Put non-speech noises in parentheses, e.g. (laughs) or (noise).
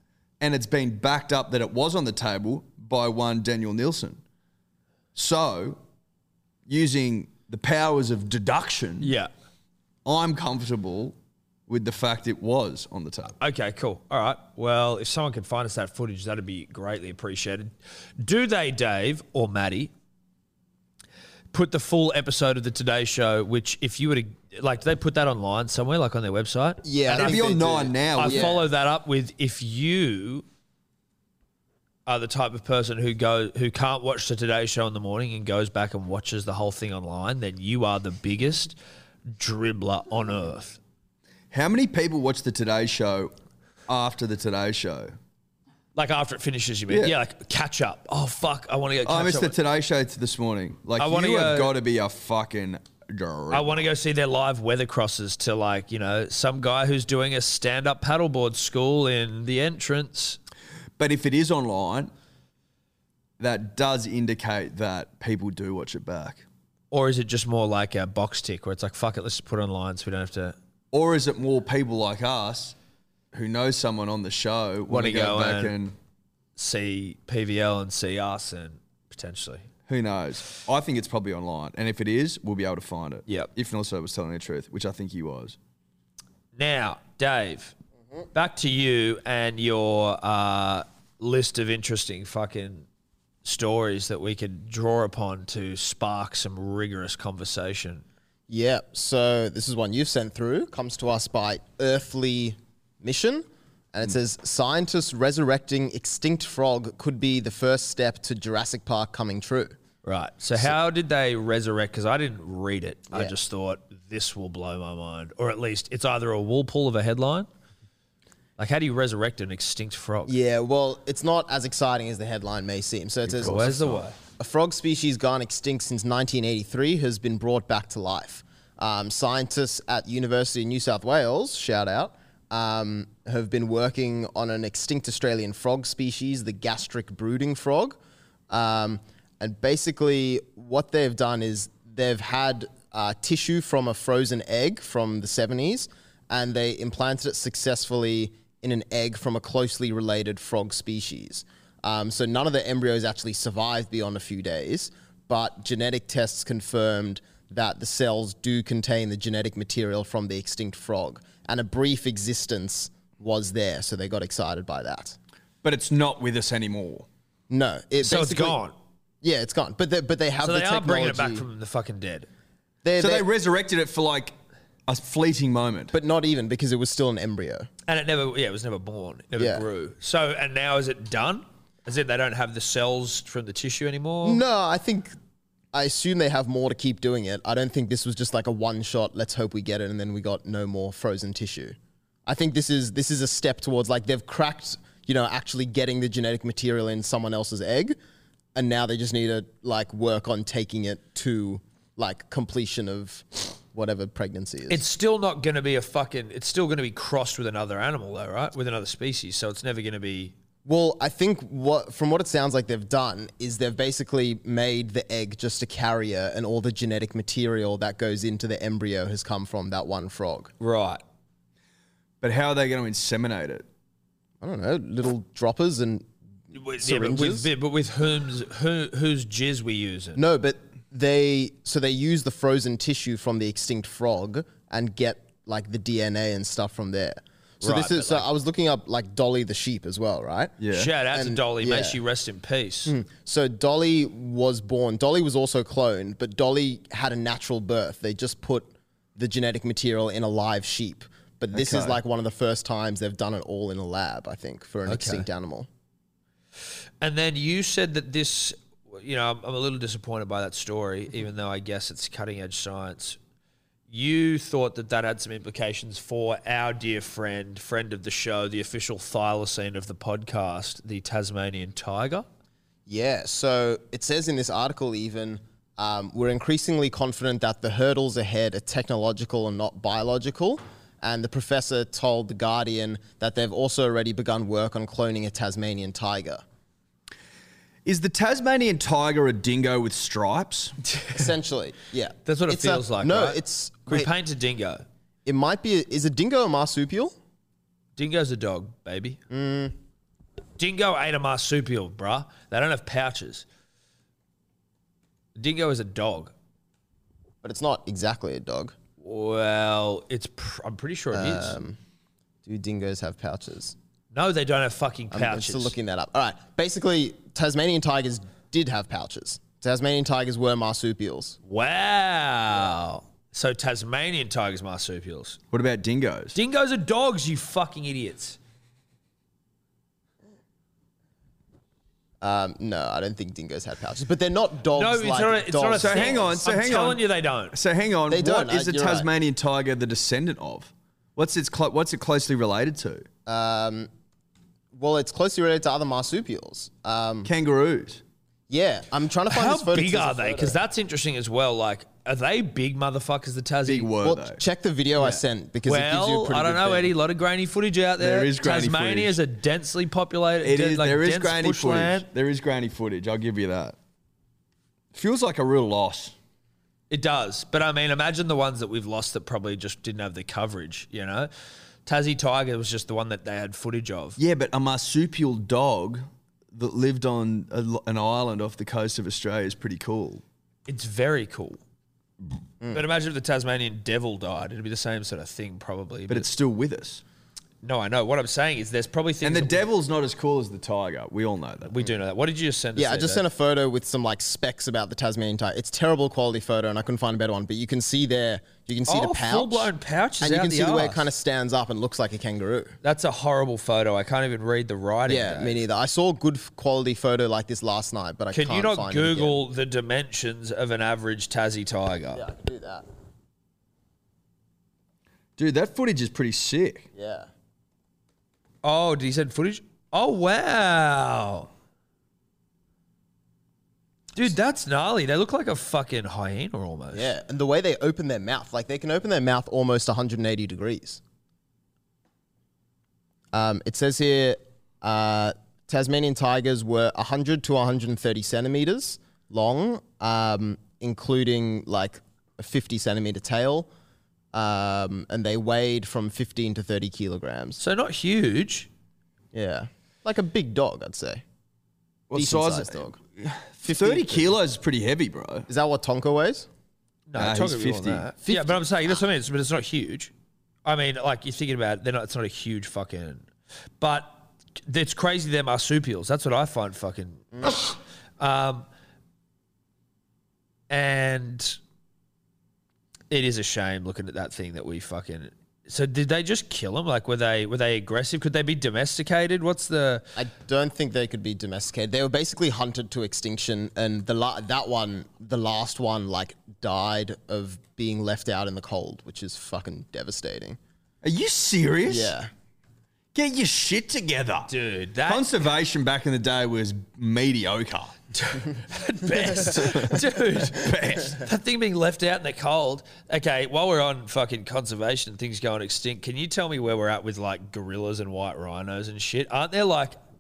and it's been backed up that it was on the table by one Daniel Nielsen. So, using the powers of deduction, Yeah. I'm comfortable with the fact it was on the table. Okay, cool. All right. Well, if someone could find us that footage, that'd be greatly appreciated. Do they, Dave or Maddie, put the full episode of the Today Show, which if you were to, like, do they put that online somewhere, like on their website? Yeah, It'd I be think on they do. nine now. I wouldn't it? follow that up with if you are the type of person who go who can't watch the Today Show in the morning and goes back and watches the whole thing online, then you are the biggest dribbler on earth. How many people watch the Today Show after the Today Show. Like after it finishes, you mean? Yeah, Yeah. like catch up. Oh fuck, I want to go. Catch I missed up the with- Today Show t- this morning. Like I wanna you have go- got to be a fucking. dork. I want to go see their live weather crosses to like you know some guy who's doing a stand up paddleboard school in the entrance. But if it is online, that does indicate that people do watch it back. Or is it just more like a box tick where it's like, fuck it, let's just put it online so we don't have to. Or is it more people like us who know someone on the show want Wanna to go go back and- and see PVL and see us and potentially. who knows? I think it's probably online. And if it is, we'll be able to find it. Yep. If Norso was telling the truth, which I think he was. Now, Dave, back to you and your uh, list of interesting fucking stories that we could draw upon to spark some rigorous conversation. Yeah. So this is one you've sent through. Comes to us by Earthly Mission. And it says scientists resurrecting extinct frog could be the first step to Jurassic Park coming true. Right. So, how did they resurrect? Because I didn't read it. I Yeah. just thought this will blow my mind, or at least it's either a wool pull of a headline. Like, how do you resurrect an extinct frog? Yeah, well, it's not as exciting as the headline may seem. So it says Where's the way? A frog species gone extinct since 1983 has been brought back to life. Um, scientists at University of New South Wales, shout out, um, have been working on an extinct Australian frog species, the gastric brooding frog. Um, and basically, what they've done is they've had uh, tissue from a frozen egg from the 70s, and they implanted it successfully in an egg from a closely related frog species. Um, so none of the embryos actually survived beyond a few days, but genetic tests confirmed that the cells do contain the genetic material from the extinct frog, and a brief existence was there, so they got excited by that. But it's not with us anymore. No, it So it's basically- gone. Yeah, it's gone. But they, but they have So the they are technology. bringing it back from the fucking dead. They're- So they they're- resurrected it for like a fleeting moment. but not even because it was still an embryo. And it never, yeah, it was never born. It never Yeah. grew. So, and now is it done? As if they don't have the cells from the tissue anymore? No, I think I assume they have more to keep doing it. I don't think this was just like a one shot. Let's hope we get it, and then we got no more frozen tissue. I think this is this is a step towards like they've cracked, you know, actually getting the genetic material in someone else's egg, and now they just need to like work on taking it to like completion of whatever pregnancy is. It's still not going to be a fucking, it's still going to be crossed with another animal, though, right? With another species. So it's never going to be. Well, I think what from what it sounds like they've done is they've basically made the egg just a carrier, and all the genetic material that goes into the embryo has come from that one frog. Right. But how are they going to inseminate it? I don't know, little droppers and With, yeah, but, Syringes? with, but with whom's, who, whose jizz we using? no, but they so they use the frozen tissue from the extinct frog and get like the DNA and stuff from there. So Right, this is so I was looking up like Dolly the sheep as well, right? Yeah. Shout out to And- Dolly. yeah. Hmm. May she rest in peace. So Dolly was born. Dolly was also cloned, but Dolly had a natural birth. They just put the genetic material in a live sheep. But this is Okay. like one of the first times they've done it all in a lab, I think, for an extinct animal. And then you said that this, you know, I'm, I'm a little disappointed by that story, Mm-hmm. even though I guess it's cutting edge science. You thought that that had some implications for our dear friend, friend of the show, the official thylacine of the podcast, the Tasmanian tiger. Yeah. So it says in this article, even um, we're increasingly confident that the hurdles ahead are technological and not biological. And the professor told The Guardian that they've also already begun work on cloning a Tasmanian tiger. Is the Tasmanian tiger a dingo with (laughs) stripes? Essentially, yeah. (laughs) That's what it It's a- feels like. No, right? it's. Can we wait, paint a dingo. It might be. is a dingo a marsupial? Dingo's a dog, baby. Mm. Dingo ate a marsupial, bruh. They don't have pouches. Dingo is a dog. But it's not exactly a dog. Well, it's. Pr- I'm pretty sure it is. Um, Do dingoes have pouches? No, they don't have fucking I'm- I'm pouches. still looking that up. All right. Basically, Tasmanian tigers did have pouches. Tasmanian tigers were marsupials. wow. So Tasmanian tigers marsupials. What about dingoes? Dingoes are dogs, you fucking idiots. Um, no, I don't think dingoes had pouches. But they're not dogs. No, it's like not. A, it's dogs. not a So thing. hang on, so I'm hang on. telling you, they don't. So hang on, They what don't, uh, is the you're right. Tasmanian tiger the descendant of? What's its clo- what's it closely related to? Um, well, it's closely related to other marsupials. Um, Kangaroos. yeah, I'm trying to find How this photo. 'cause big there's a are they? photo. Because that's interesting as well. Like, are they big motherfuckers? The Tassie. Big word Well, though. check the video I sent because it gives you a Well, pretty I don't good know, thing. Eddie. A lot of grainy footage out there. There is grainy Tasmania is a densely populated. It de- is. like there is dense grainy bushland. footage. There is grainy footage. I'll give you that. Feels like a real loss. It does, but I mean, imagine the ones that we've lost that probably just didn't have the coverage. You know, Tassie Tiger was just the one that they had footage of. Yeah, but a marsupial dog that lived on a l an island off the coast of Australia is pretty cool. It's very cool. Mm. But imagine if the Tasmanian devil died; it'd be the same sort of thing, probably. But it's still with us. no, I know what I'm saying is there's probably things And the that devil's not as cool as the tiger. We all know that. we, we do know that. What did you just send? us Yeah, I there, just Dave? sent a photo with some like specs about the Tasmanian tiger. It's terrible quality photo, and I couldn't find a better one. But you can see there, you can see Oh, the pouch, full-blown pouch is and you out can the see the way it arse. kind of stands up and looks like a kangaroo. That's a horrible photo. I can't even read the writing. Yeah, Dave. me neither. I saw a good f- quality photo like this last night, but I Can can't you not find it again. Google the dimensions of an average Tassie tiger? Yeah, I can do that. Dude, that footage is pretty sick. Yeah. Oh, did he send footage? Oh wow, dude, that's gnarly. They look like a fucking hyena almost. Yeah, and the way they open their mouth, like they can open their mouth almost 180 degrees. Um, it says here uh, Tasmanian tigers were 100 to 130 centimeters long, um, including like a 50 centimeter tail, um, and they weighed from 15 to 30 kilograms. So not huge. Yeah, like a big dog, I'd say. What Decent size? sized dog. 30 kilos is pretty heavy, bro. Is that what Tonka weighs? No, Nah, Tonga he's would want 50. that. Yeah, but I'm saying that's what I mean. It's, but it's not huge. I mean, like you're thinking about, it, they're not. It's not a huge fucking. But it's crazy. They're marsupials. That's what I find (laughs) fucking. um, and it is a shame looking at that thing that we fucking. So did they just kill them? Like were they were they aggressive? Could they be domesticated? What's the I don't think they could be domesticated. They were basically hunted to extinction, and the la- that one, the last one, like died of being left out in the cold, which is fucking devastating. Are you serious? Yeah, Get your shit together. dude? That Conservation back in the day was mediocre. best, (laughs) dude. Best. That thing being left out in the cold. Okay, while we're on fucking conservation and things going extinct, can you tell me where we're at with like gorillas and white rhinos and shit? Aren't there like